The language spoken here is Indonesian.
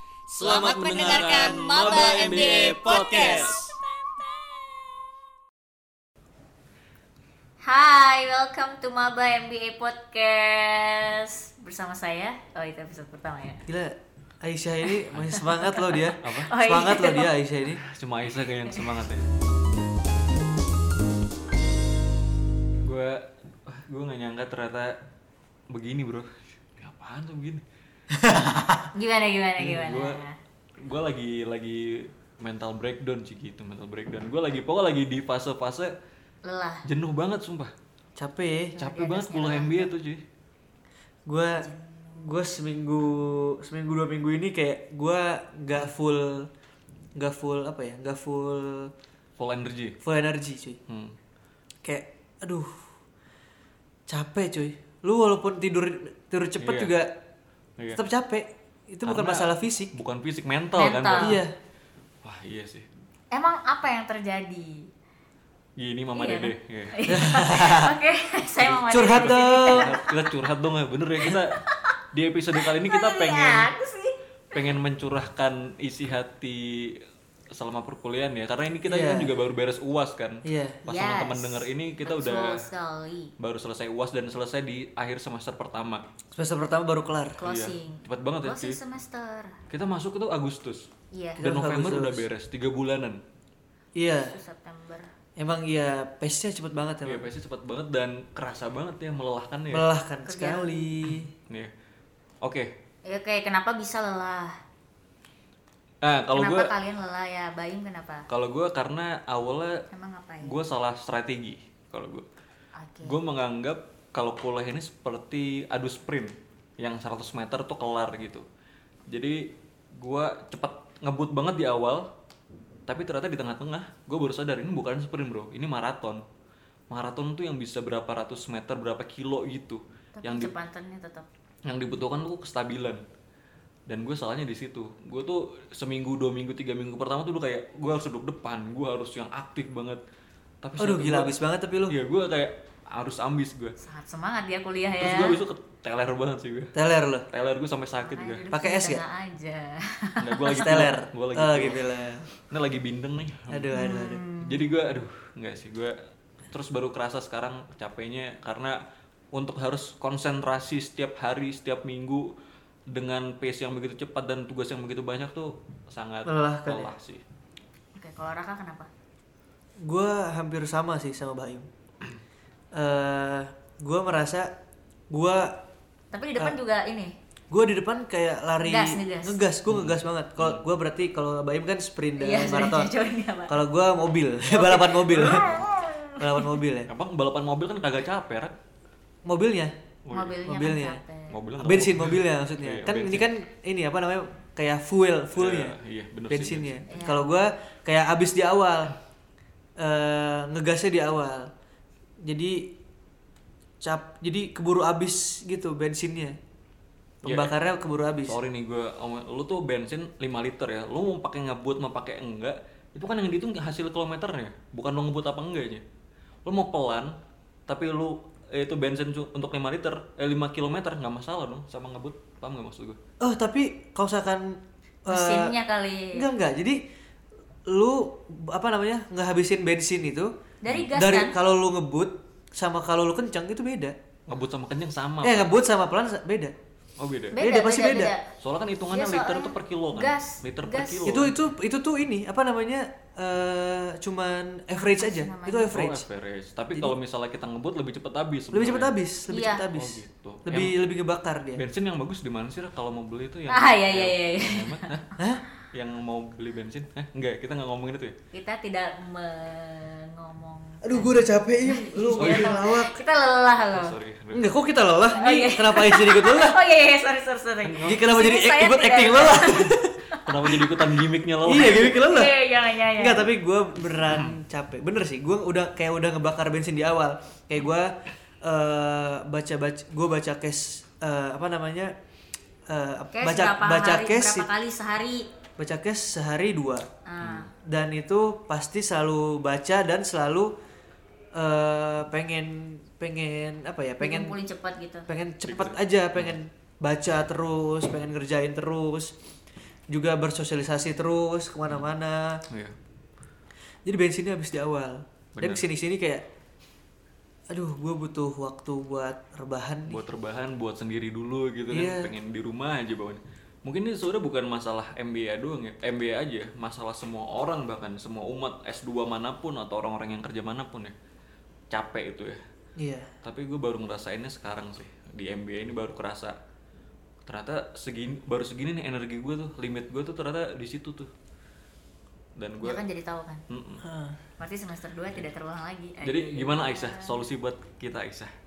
Selamat mendengarkan Maba MBA Podcast. Hai, welcome to Maba MBA Podcast bersama saya. Oh, itu episode pertama ya. Gila, Aisyah ini masih semangat loh dia. Apa? Oh, iya. semangat loh dia Aisyah ini. Cuma Aisyah kayak yang semangat ya. Gue gue gak nyangka ternyata begini bro. Ini apaan tuh begini? Gimana gimana gimana? Gue gue lagi lagi mental breakdown sih gitu mental breakdown. Gue lagi pokoknya lagi di fase-fase Lelah. jenuh banget sumpah. Capek. ya. Capek banget kuliah MBA tuh cuy. Gua gua seminggu seminggu dua minggu ini kayak gua nggak full nggak full apa ya nggak full Full energy. full energi cuy Hmm. kayak aduh capek cuy lu walaupun tidur tidur cepet Iya. juga Iya. tetap capek itu bukan Karena masalah fisik Bukan fisik mental, Mental. kan? Bang? iya Wah iya sih. Emang apa yang terjadi? Gini mama Iya. dede. Iya. Oke, saya mau curhat dong Nah, kita curhat dong ya bener ya kita di episode kali ini ya? kita pengen Aku sih. pengen mencurahkan isi hati selama perkuliahan ya karena ini kita Iya. kan juga baru beres uas kan Iya. pas sama Yes. teman denger ini kita Betul udah sekali. baru selesai uas dan selesai di akhir semester pertama semester pertama baru kelar Closing. cepat banget ya Closing cuy semester. kita masuk itu Agustus Iya. dan Kita masuk November Agustus. udah beres tiga bulanan iya Itu September. Emang iya, pace-nya cepet banget ya, ya Bang. pasti cepat banget dan kerasa banget ya melelahkan ya melelahkan sekali. Iya. oke Ya, Oke, kenapa bisa lelah? nah kalau gue kenapa kalian lelah ya? Baim kenapa? kalau gue karena awalnya Emang ngapain? gue salah strategi kalau gue Oke. gue menganggap kalau kuliah ini seperti adu sprint yang 100 meter tuh kelar gitu jadi gue cepet ngebut banget di awal tapi ternyata di tengah-tengah gue baru sadar ini bukan sprint bro ini maraton maraton tuh yang bisa berapa ratus meter berapa kilo gitu Tapi yang di- cepatannya tetap. yang dibutuhkan tuh kestabilan dan gue salahnya di situ gue tuh seminggu dua minggu tiga minggu pertama tuh udah kayak gue harus duduk depan gue harus yang aktif banget tapi Aduh saat gila gua- habis banget tapi lu. iya gue kayak harus ambis gue Sangat semangat dia kuliah terus ya. gue besok gitu kan. teler banget sih gue Teler lu. teler gue sampai sakit Makanya gue duduk Pakai sini es ya? tenang aja. nah, gue lagi Teler. gue lagi, Oh, pilek. pilek. ini lagi bindeng nih Aduh aduh aduh. Hmm. jadi gue aduh nggak sih gue terus baru kerasa sekarang capeknya karena untuk harus konsentrasi setiap hari setiap minggu dengan pace yang begitu cepat dan tugas yang begitu banyak tuh sangat Melelahkan ya? lelah sih Oke, kalau Raka kenapa? Gua hampir sama sih sama Baim. Eh, gua merasa gua Tapi di Ah. depan juga ini. gua di depan kayak lari Ngegas, ngegas. ngegas. Hmm. Gua ngegas banget. Kalau gua berarti kalau Baim kan sprint dan Iya, maraton. jauh ini apa? Kalau gua mobil, balapan mobil. balapan mobil ya. emang balapan mobil kan kagak capek Eh. kan Mobilnya Mobilnya, mobilnya. kan capek. mobil kan bensin mobilnya maksudnya Iya, kan ini bensin. kan ini apa namanya kayak fuel fuelnya Iya, iya, bener sih, bensinnya bensin. Iya. kalau gua kayak abis di awal eh, ngegasnya di awal jadi cap jadi keburu abis gitu bensinnya Iya, pembakarnya keburu abis sorry nih gue lu tuh bensin 5 liter ya lu mau pakai ngebut mau pakai enggak itu kan yang dihitung hasil kilometernya bukan lu ngebut apa enggaknya lu mau pelan tapi lu eh, itu bensin cu- untuk 5 liter eh 5 kilometer nggak masalah dong sama ngebut paham nggak maksud gue oh tapi kalau misalkan eh, Mesinnya kali. enggak enggak jadi lu apa namanya ngehabisin bensin itu Dari gas kan? kalau lu ngebut sama kalau lu kencang itu beda ngebut sama kenceng sama eh ngebut sama pelan sa- beda oh beda Beda, Iya, pasti beda. soalnya kan hitungannya Iya, liter soalnya tuh per kilo kan gas, liter per gas. kilo itu itu itu tuh ini apa namanya eh cuman average aja namanya? itu average Oh, average. tapi kalau misalnya kita ngebut lebih cepet habis lebih cepat sebenarnya. habis lebih Iya. cepat habis ya. Oh, gitu. lebih lebih ngebakar dia bensin yang bagus di mana sih Ra? kalau mau beli itu yang Ah, iya, iya, iya, iya. yang hemat, hah? Hah? yang mau beli bensin Hah? enggak kita nggak ngomongin itu ya Kita tidak mengomong. aduh gua udah capek im Iya, lu ngomongin lawak Kita lelah loh. sorry aduh. enggak kok kita lelah Oh, nih iya. kenapa aja jadi ikut lelah Oh iya, iya, sorry, sorry, sorry. Gini kenapa Sini jadi saya ikut tidak- acting lelah kenapa jadi ikutan gimmicknya lo iya gini lelah Iya, iya, iya, iya. Enggak, tapi gue beneran capek. Bener sih, gue udah kayak udah ngebakar bensin di awal. Kayak gue baca baca, gue baca case eh, apa namanya? eh, Case baca berapa baca hari, case berapa kali sehari? baca case sehari dua Ah, Hmm. dan itu pasti selalu baca dan selalu eh, pengen pengen apa ya pengen dikumpulin cepat gitu. pengen cepet aja pengen baca terus pengen ngerjain terus juga bersosialisasi terus kemana-mana Iya. jadi bensinnya habis di awal Bener. dan kesini-sini kayak aduh gue butuh waktu buat rebahan nih buat rebahan buat sendiri dulu gitu Iya. kan pengen di rumah aja bawahnya mungkin ini sebenarnya bukan masalah MBA doang ya MBA aja masalah semua orang bahkan semua umat S2 manapun atau orang-orang yang kerja manapun ya capek itu ya iya tapi gue baru ngerasainnya sekarang sih di MBA ini baru kerasa ternyata segini baru segini nih energi gue tuh limit gue tuh ternyata di situ tuh dan gue Ya kan jadi tahu kan. Mm-mm. Hah. Berarti semester 2 tidak terulang lagi. Eh, jadi gimana Aisyah solusi buat kita Aisyah